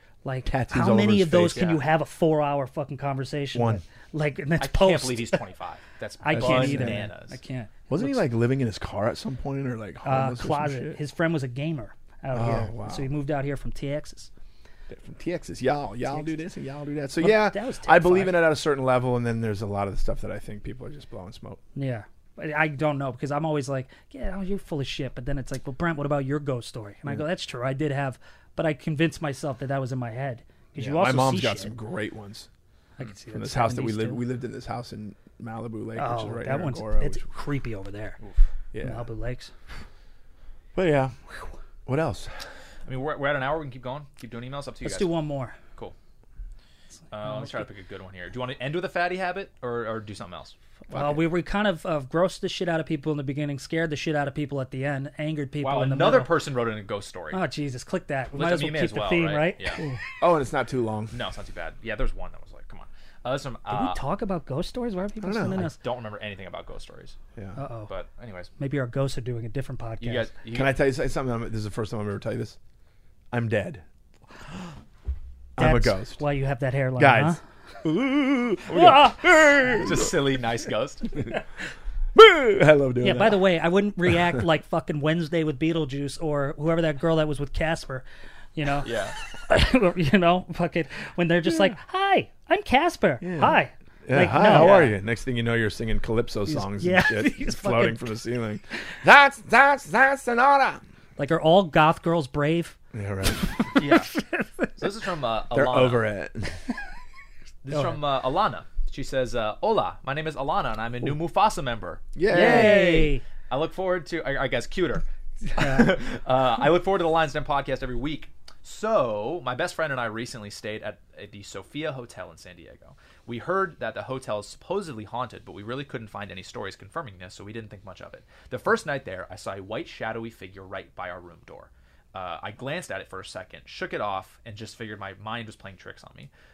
like Tattoos all how over many his of those face, can yeah. you have a four hour fucking conversation? One. with? Like and that's I post. can't believe he's twenty five. That's I can't either. man. bananas. I can't. wasn't he like living in his car at some point or like Uh, homeless or some closet. shit? Oh, His friend was a gamer out here, wow. so he moved out here from Texas. from Texas. Y'all, y'all do this and y'all do that. So Well, yeah, that was I believe terrifying. in it at a certain level, and then there's a lot of the stuff that I think people are just blowing smoke. Yeah. But I don't know because I'm always like, yeah, oh, you're full of shit. But then it's like, well, Brent, what about your ghost story? And I Mm. go, that's true. I did have, but I convinced myself that that was in my head because you also My mom's see got shit. some great ones I can see from that this house that we 70s lived. too. We lived in this house in Malibu Lake, which Oh, is right that near one's Agora. it's which- creepy over there. Yeah. Malibu Lakes. But yeah. What else? I mean, we're, we're at an hour. We can keep going. Keep doing emails. Up to you Let's guys. do one more. Cool. Uh, let me try to pick a good one here. Do you want to end with a fatty habit or, or do something else? Well, we we kind of uh, grossed the shit out of people in the beginning, scared the shit out of people at the end, angered people Wow, in the another middle. person wrote in a ghost story. oh Jesus, click that. We Which, might I as well mean, you keep the theme, right? Yeah. Oh, and it's not too long. no, it's not too bad. Yeah, there's one that was like, come on. Uh, this one, Did uh, we talk about ghost stories? Why are people don't know. sending I us? don't remember anything about ghost stories. Yeah. Uh oh. But anyways, Maybe our ghosts are doing a different podcast. you guys, you Can I tell you something? I'm- This is the first time I've ever tell you this. I'm dead. I'm a That's ghost. Why you have that hairline, Guys. huh? Ooh. Ah! just silly, nice ghost. Boo! I love doing Yeah, that. by the way, I wouldn't react like fucking Wednesday with Beetlejuice or whoever that girl that was with Casper, you know? yeah. you know, fucking when they're just like, "Hi, I'm Casper. Hi." Yeah, like, hi, no. how are Yeah. you? Next thing you know, you're singing calypso songs yeah, and shit, he's floating fucking- from the ceiling. That's that's that's sonata. Like are all goth girls brave? Yeah, right. Yeah. So this is from uh, Alana. They're over it. This is from uh, Alana. She says, uh, "Hola, my name is Alana, and I'm a new Mufasa member. Yay. I look forward to, I, I guess, cuter. uh, I look forward to the Lions Den podcast every week. So, my best friend and I recently stayed at, at the Sophia Hotel in San Diego. We heard that the hotel is supposedly haunted, but we really couldn't find any stories confirming this, so we didn't think much of it. The first night there, I saw a white, shadowy figure right by our room door. Uh, I glanced at it for a second, shook it off, and just figured my mind was playing tricks on me.